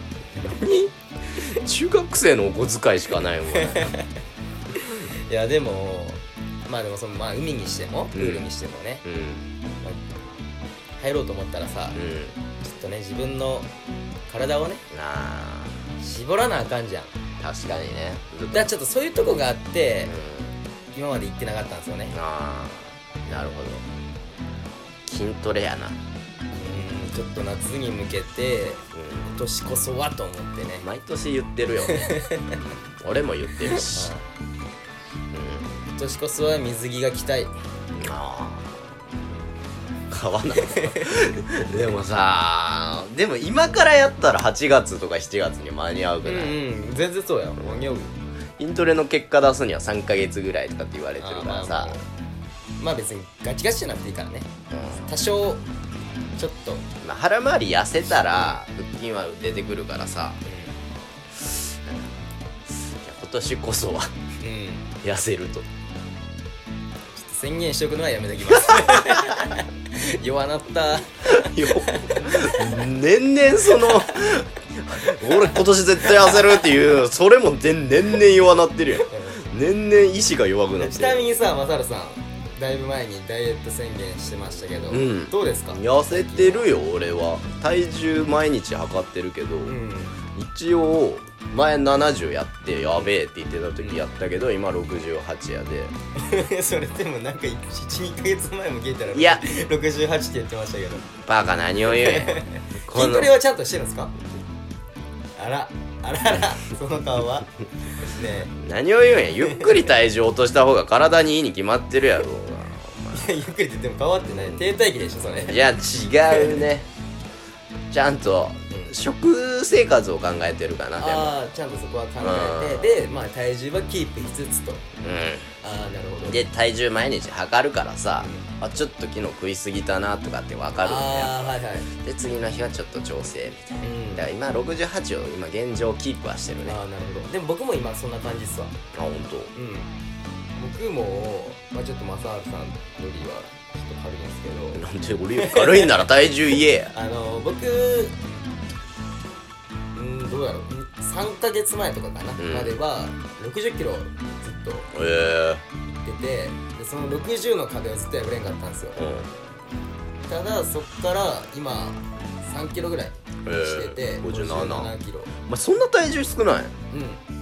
何中学生のお小遣いしかないも んいやでもまあでもそのまあ海にしてもプールにしてもね、うんまあ入ろうと思ったらさ、ちょうんっとね自分の体をねあ絞らなあかんじゃんー確かにねずだっとからちょっとそういうとこがあってう今まで行ってなかったんですよねんあーなるほど筋トレやな、うん、うんちょっと夏に向けて今年こそはと思ってね、毎年言ってる よね俺も言ってるし、うん今年こそは水着が着たいああ買わないでもさでも今からやったら8月とか7月に間に合うくうなんい、うん全然そうや間に合うイントレの結果出すには3ヶ月ぐらいとかって言われてるからあーまあさまあまあ別にガチガチじゃなくていいからねうん多少ちょっと、うんまあ腹周り痩せたら腹筋は出てくるからさいや今年こそはうん、ちょ痩せるとっと宣言しておくのはやめときます 弱なった よ年々その俺今年絶対痩せるっていうそれも全年々弱なってるやん年々意志が弱くなってるちなみにさマサルさんだいぶ前にダイエット宣言してましたけど、うんどうですか痩せてるよ俺は体重毎日測ってるけど、うん 一応前70やってやべえって言ってた時やったけど今68やでそれでもなんか12ヶ月前も聞いたらいや68って言ってましたけどバカ何を言 うやんこ筋のトレはちゃんとしてるんですかあらあらあ らその顔はねえ何を言うんやゆっくり体重落とした方が体にいいに決まってるやろういやゆっくりって言っても変わってない停滞期でしょそれないや違うねちゃんと食生活を考えてるかなでもああちゃんとそこは考えてでまあ体重はキープしつつとああなるほうんどで体重毎日測るからさ、あちょっと昨日食いすぎたなとかって分かるんだよああはいはいで次の日はちょっと調整みたいな、うんだから今68を今現状キープはしてるねああなるほどでも僕も今そんな感じっすわあ本うん僕も、まあ、ちょっと正治さんよりはちょっと軽いんですけど当。なんで俺より軽いんなら体重言え やあの僕うんどうだろう3ヶ月前とかかな、んまでは6 0キロずっとええ行っててでその60の壁をずっと破れんかったんですようんただそっから今3キロぐらいしてて、えー57 57キロお前そんな体重少ないうん